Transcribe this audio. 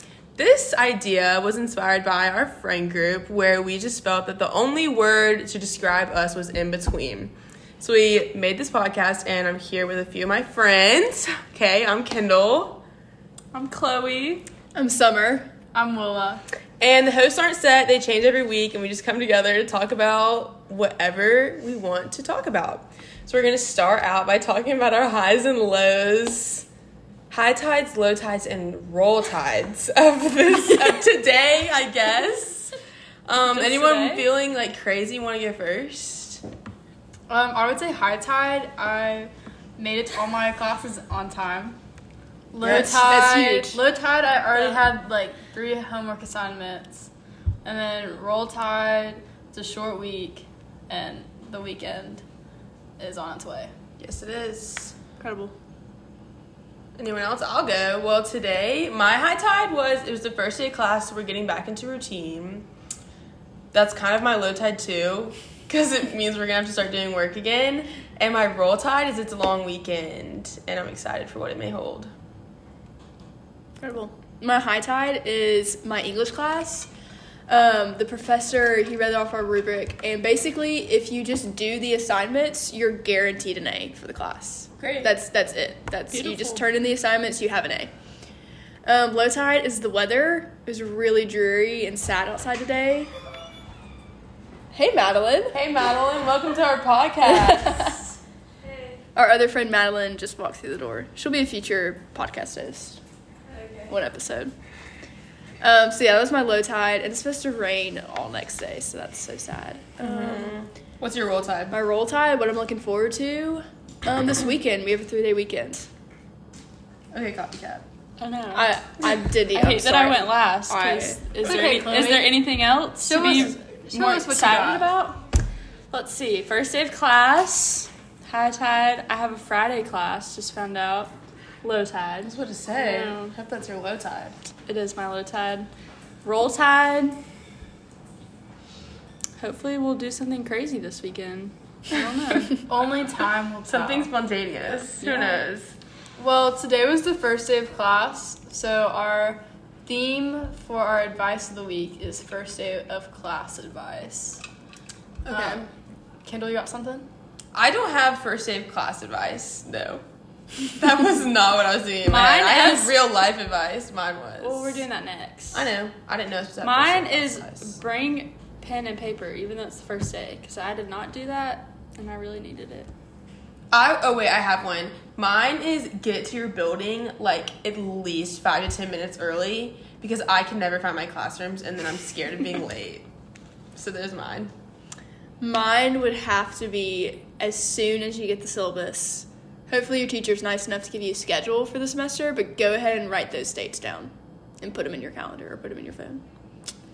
this idea was inspired by our friend group where we just felt that the only word to describe us was in between. So, we made this podcast, and I'm here with a few of my friends. Okay, I'm Kendall. I'm Chloe. I'm Summer. I'm Willa. And the hosts aren't set, they change every week, and we just come together to talk about whatever we want to talk about. So we're gonna start out by talking about our highs and lows, high tides, low tides, and roll tides of this of today, I guess. Um, Just anyone today? feeling like crazy want to go first? Um, I would say high tide. I made it to all my classes on time. Low Yes, tide. that's huge. Low tide. I already had like three homework assignments, and then roll tide. It's a short week, and the weekend is on its way. Yes, it is. Incredible. Anyone else? I'll go. Well, today my high tide was it was the first day of class. So we're getting back into routine. That's kind of my low tide too, because it means we're gonna have to start doing work again. And my roll tide is it's a long weekend, and I'm excited for what it may hold. Incredible. My high tide is my English class. Um, the professor he read off our rubric, and basically, if you just do the assignments, you're guaranteed an A for the class. Great. That's that's it. That's you just Beautiful. turn in the assignments, you have an A. Um, low tide is the weather. It was really dreary and sad outside today. Hey, Madeline. Hey Madeline, welcome to our podcast. Our other friend Madeline just walked through the door. She'll be a future podcast host. One episode. Um, so yeah, that was my low tide, and it's supposed to rain all next day, so that's so sad. Um, Mm-hmm. What's your roll tide? my roll tide, what I'm looking forward to, um, this weekend we have a three day weekend. Okay, copycat. I know. I, I I did the. I'm hate that I sorry. went last. 'cause Alright. Is, It's there okay, any- Chloe. is there anything else Show to be us- show more us what you got. excited about? Let's see. First day of class, high tide. I have a Friday class. Just found out. Low tide. That's what to say. No. hope that's your low tide. It is my low tide. Roll tide. Hopefully, we'll do something crazy this weekend. I don't know. Only time will tell. Something spontaneous. Who Yeah. knows? Well, today was the first day of class, so our theme for our advice of the week is first day of class advice. Okay. Um, Kendall, you got something? I don't have first day of class advice, though. That was not what I was doing. in my Mine head. I had is- real life advice. Mine was. well, we're doing that next. I know. I didn't know. it was that Mine first day of is class advice. bring pen and paper, even though it's the first day, because I did not do that, and I really needed it. I oh wait, I have one. Mine is get to your building like at least five to ten minutes early because I can never find my classrooms and then I'm scared of being late. So there's mine. Mine would have to be as soon as you get the syllabus. Hopefully, your teacher's nice enough to give you a schedule for the semester, but go ahead and write those dates down and put them in your calendar or put them in your phone.